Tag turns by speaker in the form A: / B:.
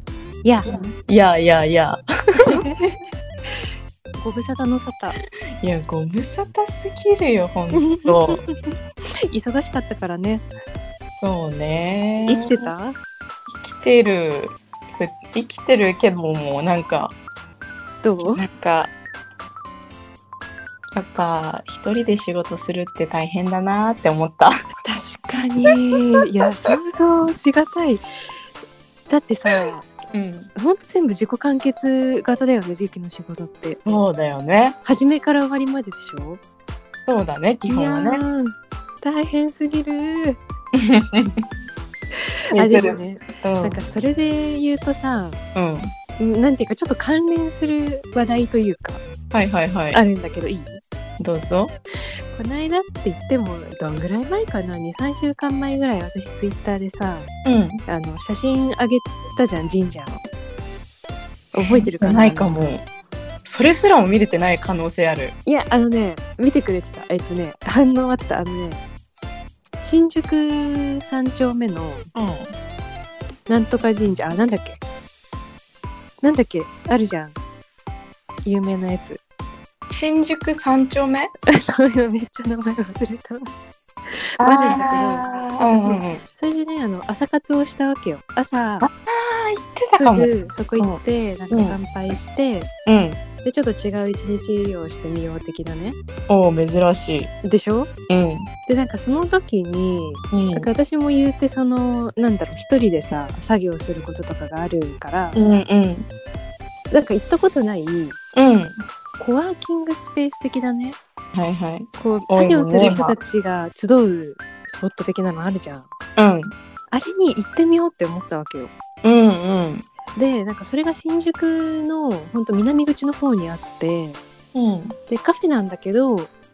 A: いや、
B: いやいやいや。
A: ご無沙汰の沙汰。
B: いや、ご無沙汰すぎるよ、ほんと。
A: 忙しかったからね。
B: そうね。
A: 生きてた
B: 生きてる。ふ生きてるけども、なんか、
A: どう
B: なんか、やっぱ、一人で仕事するって大変だなって思った。
A: 確かに。いや、想像しがたい。だってさ、
B: うん。
A: ほんと全部自己完結型だよね、ゆきの仕事って。
B: そうだよね。
A: 初めから終わりまででしょ
B: そうだね、基本はい
A: や
B: ね。
A: ー大変すぎる。
B: 言
A: あ、
B: って
A: で
B: る
A: もね、
B: うん
A: なんかそれで言うとさ、
B: うん。
A: なんていうかちょっと関連する話題というか、
B: はいはいは
A: あ
B: い。
A: るんだけどいい
B: どうぞ。
A: この間って言ってもどんぐらい前かな23週間前ぐらい私ツイッターでさ
B: うん。
A: あの写真あげたじゃん神社の覚えてるかな
B: ないかも。それすらも見れてない可能性ある。
A: いやあのね見てくれてたえっとね反応あったあのね新宿3丁目の
B: うん。
A: なんとか神社あなんだっけなんだっけあるじゃん有名なやつ
B: 新宿三丁目
A: そういうのめっちゃ名前忘れた
B: あ
A: 悪いん
B: だけ
A: ど
B: うんうんうん、あ
A: それでねあの朝活をしたわけよ朝
B: ー言ってたかも。
A: すぐそこ行ってなんか参拝して、
B: うん。
A: でちょっと違う一日をしてみよう的なね
B: おお珍しい。
A: でしょ
B: うん。
A: でなんかその時に
B: うん
A: なんか私も言うてそのなんだろう一人でさ作業することとかがあるから、
B: うんうん
A: なんか行ったことない
B: うん。
A: コワーキングスペース的だね
B: はいはい。
A: こう
B: 多
A: 作
B: いよね
A: 業する人たちが集うスポット的なのあるじゃん
B: うん
A: あれに行ってみようって思ったわけよ
B: うんうん
A: でなんかそれが新宿のほんと南口の方にあって
B: うん
A: でカフェなんだけど
B: う